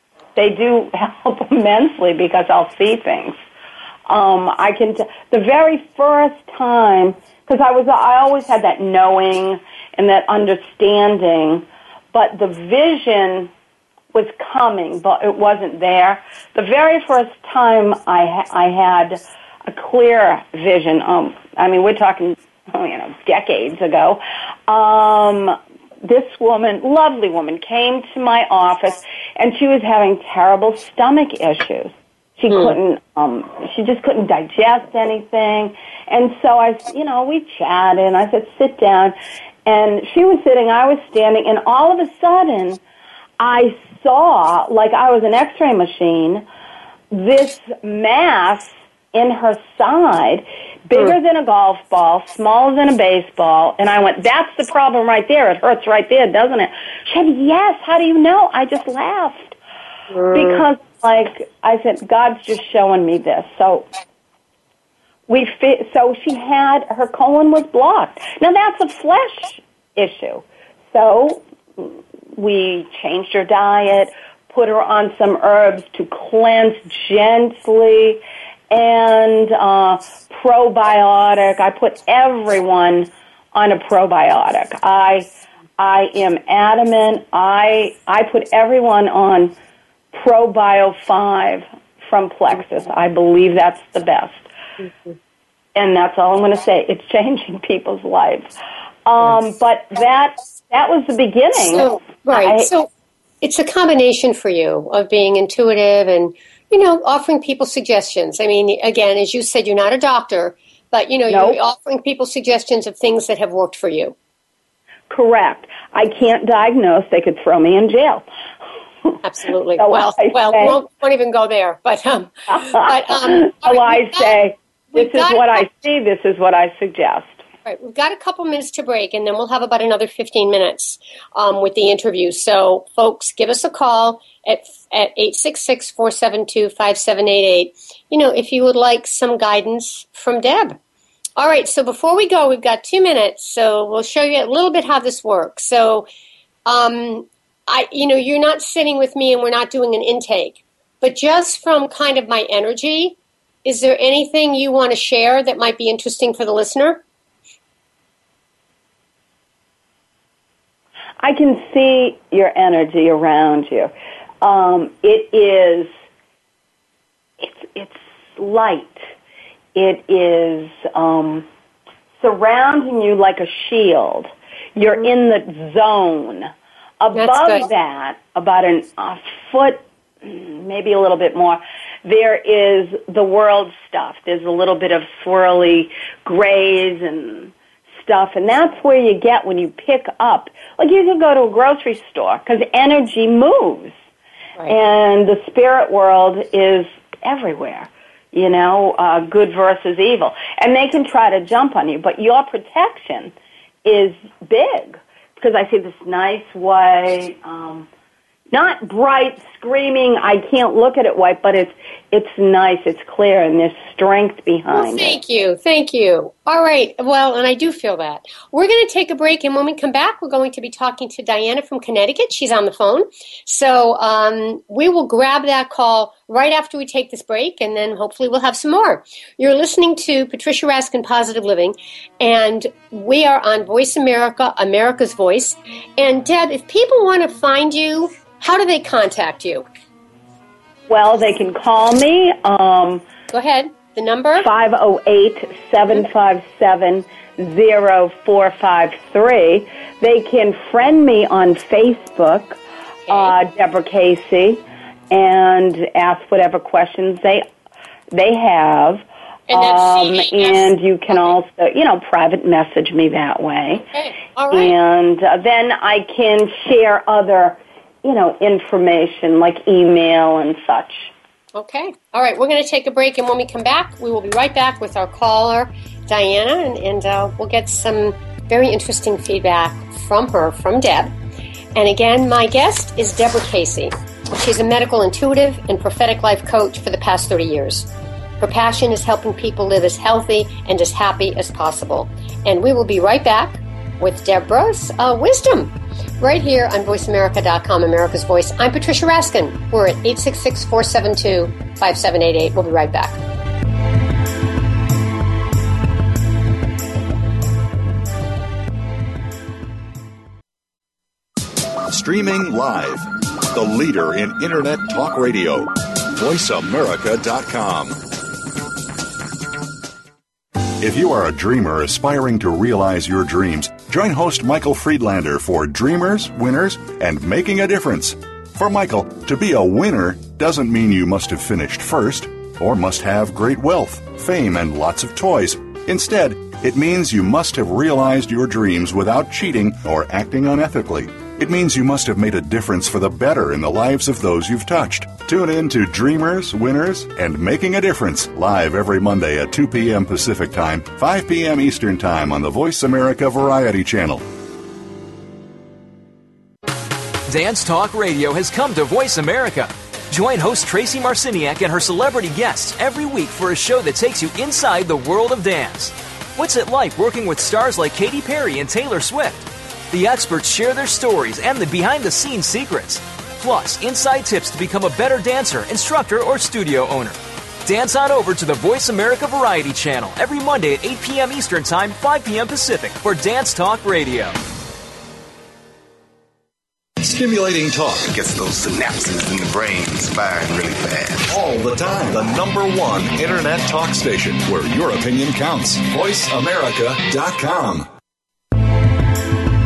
They do help immensely because I'll see things. Um, I can, t- the very first time because I was I always had that knowing and that understanding, but the vision was coming, but it wasn't there. The very first time I I had a clear vision, um, I mean we're talking oh, you know decades ago. Um, this woman, lovely woman, came to my office and she was having terrible stomach issues. She hmm. couldn't, um, she just couldn't digest anything. And so I, you know, we chatted and I said, sit down. And she was sitting, I was standing, and all of a sudden, I saw, like I was an x-ray machine, this mass in her side, bigger hmm. than a golf ball, smaller than a baseball, and I went, that's the problem right there. It hurts right there, doesn't it? She said, yes, how do you know? I just laughed. Hmm. Because like I said, God's just showing me this. So we fit, so she had her colon was blocked. Now that's a flesh issue. So we changed her diet, put her on some herbs to cleanse gently, and uh, probiotic. I put everyone on a probiotic. I I am adamant. I I put everyone on ProBio 5 from Plexus. I believe that's the best. And that's all I'm going to say. It's changing people's lives. Um. But that that was the beginning. So, right. I, so it's a combination for you of being intuitive and you know offering people suggestions. I mean, again, as you said, you're not a doctor, but you know nope. you're offering people suggestions of things that have worked for you. Correct. I can't diagnose. They could throw me in jail. Absolutely. so well, well, say, won't, won't even go there. But um, but um, so right, I got, say, this is what I see. This is what I suggest. Right, we've got a couple minutes to break, and then we'll have about another 15 minutes um, with the interview. So, folks, give us a call at at 866-472-5788. You know, if you would like some guidance from Deb. All right, so before we go, we've got two minutes, so we'll show you a little bit how this works. So, um, I, you know, you're not sitting with me and we're not doing an intake, but just from kind of my energy, is there anything you want to share that might be interesting for the listener? I can see your energy around you. Um, it is, it's, it's light. It is um, surrounding you like a shield. You're in the zone Above that, about an, a foot, maybe a little bit more, there is the world stuff. There's a little bit of swirly grays and stuff, and that's where you get when you pick up. Like you can go to a grocery store because energy moves, right. and the spirit world is everywhere. You know, uh, good versus evil, and they can try to jump on you, but your protection is big because I see this nice white, um, not bright, screaming, I can't look at it white, but it's it's nice, it's clear, and there's strength behind well, thank it. you, thank you. All right, well, and I do feel that. We're going to take a break, and when we come back, we're going to be talking to Diana from Connecticut. She's on the phone, so um, we will grab that call right after we take this break, and then hopefully we'll have some more. You're listening to Patricia Raskin Positive Living, and we are on Voice America, America's Voice. And Deb, if people want to find you, how do they contact you? Well, they can call me. Um, Go ahead. The number? 508 757 0453. They can friend me on Facebook, okay. uh, Deborah Casey, and ask whatever questions they they have. And, um, and you can okay. also, you know, private message me that way. Okay. All right. And uh, then I can share other you know, information like email and such. Okay. All right. We're going to take a break, and when we come back, we will be right back with our caller, Diana, and, and uh, we'll get some very interesting feedback from her, from Deb. And again, my guest is Deborah Casey. She's a medical intuitive and prophetic life coach for the past 30 years. Her passion is helping people live as healthy and as happy as possible. And we will be right back with Deborah's uh, wisdom right here on VoiceAmerica.com, America's Voice. I'm Patricia Raskin. We're at 866 472 5788. We'll be right back. Streaming live, the leader in Internet Talk Radio, VoiceAmerica.com. If you are a dreamer aspiring to realize your dreams, Join host Michael Friedlander for Dreamers, Winners, and Making a Difference. For Michael, to be a winner doesn't mean you must have finished first or must have great wealth, fame, and lots of toys. Instead, it means you must have realized your dreams without cheating or acting unethically. It means you must have made a difference for the better in the lives of those you've touched. Tune in to Dreamers, Winners, and Making a Difference live every Monday at 2 p.m. Pacific Time, 5 p.m. Eastern Time on the Voice America Variety Channel. Dance Talk Radio has come to Voice America. Join host Tracy Marciniak and her celebrity guests every week for a show that takes you inside the world of dance. What's it like working with stars like Katy Perry and Taylor Swift? The experts share their stories and the behind the scenes secrets, plus inside tips to become a better dancer, instructor, or studio owner. Dance on over to the Voice America Variety Channel every Monday at 8 p.m. Eastern Time, 5 p.m. Pacific for Dance Talk Radio. Stimulating talk it gets those synapses in the brain firing really fast. All the time. The number one internet talk station where your opinion counts. VoiceAmerica.com.